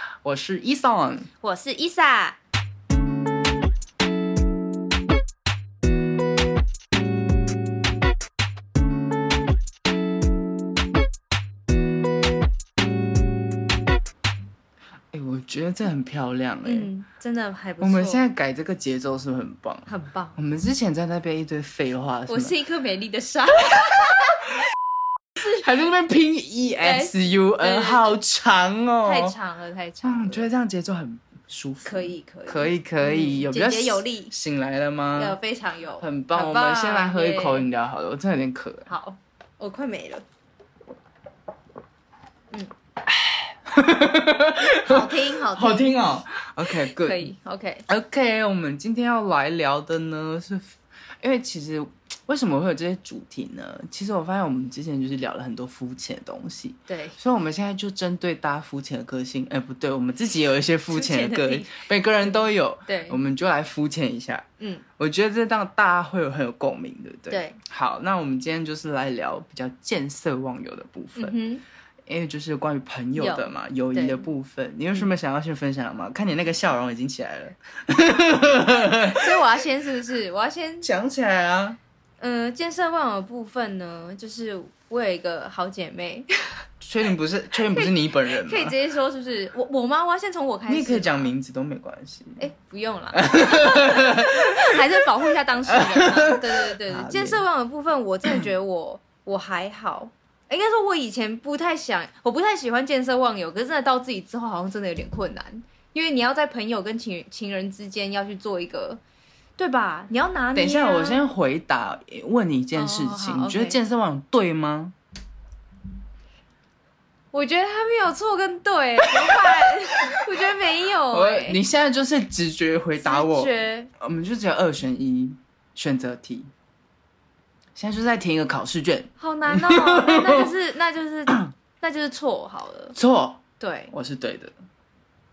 我是 Eason。我是伊莎。哎，我觉得这很漂亮哎、嗯，真的还不错。我们现在改这个节奏是不是很棒？很棒。我们之前在那边一堆废话，我什么是一颗美丽的沙，还在那边拼 E S U 对对 N，好长哦，太长了，太长嗯，了。觉得这样节奏很舒服，可以，可以，可以可以，嗯有比较简洁有力，醒来了呃，吗？非常有，很棒，我们先来喝一口饮嗯料好了，我真的有点渴。耶好，我快没了。 嗯，好听，好听，好，听哦，OK，good，可以，OK。 OK，我们今天要来聊的呢是，因为其实为什么会有这些主题呢？其实我发现我们之前就是聊了很多肤浅的东西，对，所以我们现在就针对大家肤浅的个性，哎、不对，我们自己也有一些肤浅的肤浅的个地，每个人都有，对我，们就来肤浅一下。嗯，我觉得这让大家会有很有共鸣，对不对？对。好，那我们今天就是来聊比较见色忘友的部分，嗯因为就是关于朋友的嘛，友谊对嗯的部分。你有什么想要先分享的吗？看你那个笑容已经起来了，哼，所以我要先是不是？我要先讲起来啊。嗯，健身忘我的部分呢，就是我有一个好姐妹，确定不是确定不是你本人吗可以？直接说是不是？我我吗？我要先从我开始。你也可以讲。名字都没关系。哎、不用了， 还是保护一下当事人啊。对对对对好嘞对，健身忘我的部分，我真的觉得我我还好。应该说，我以前不太想，我不太喜欢见色忘友，可是真的到自己之后，好像真的有点困难，因为你要在朋友跟情人情人之间要去做一个，对吧？你要拿捏、啊等一下，我，先回答问你一件事情，哦好你觉得 OK 健身网对吗？我觉得他没有错跟对，怎么办 我觉得没有、我欸。你现在就是直觉回答我直，觉我们就只有二选一选择题。现在就在填一个考试卷，好难哦， 那那就是那就是 那就是错好了，错，对，我是对的，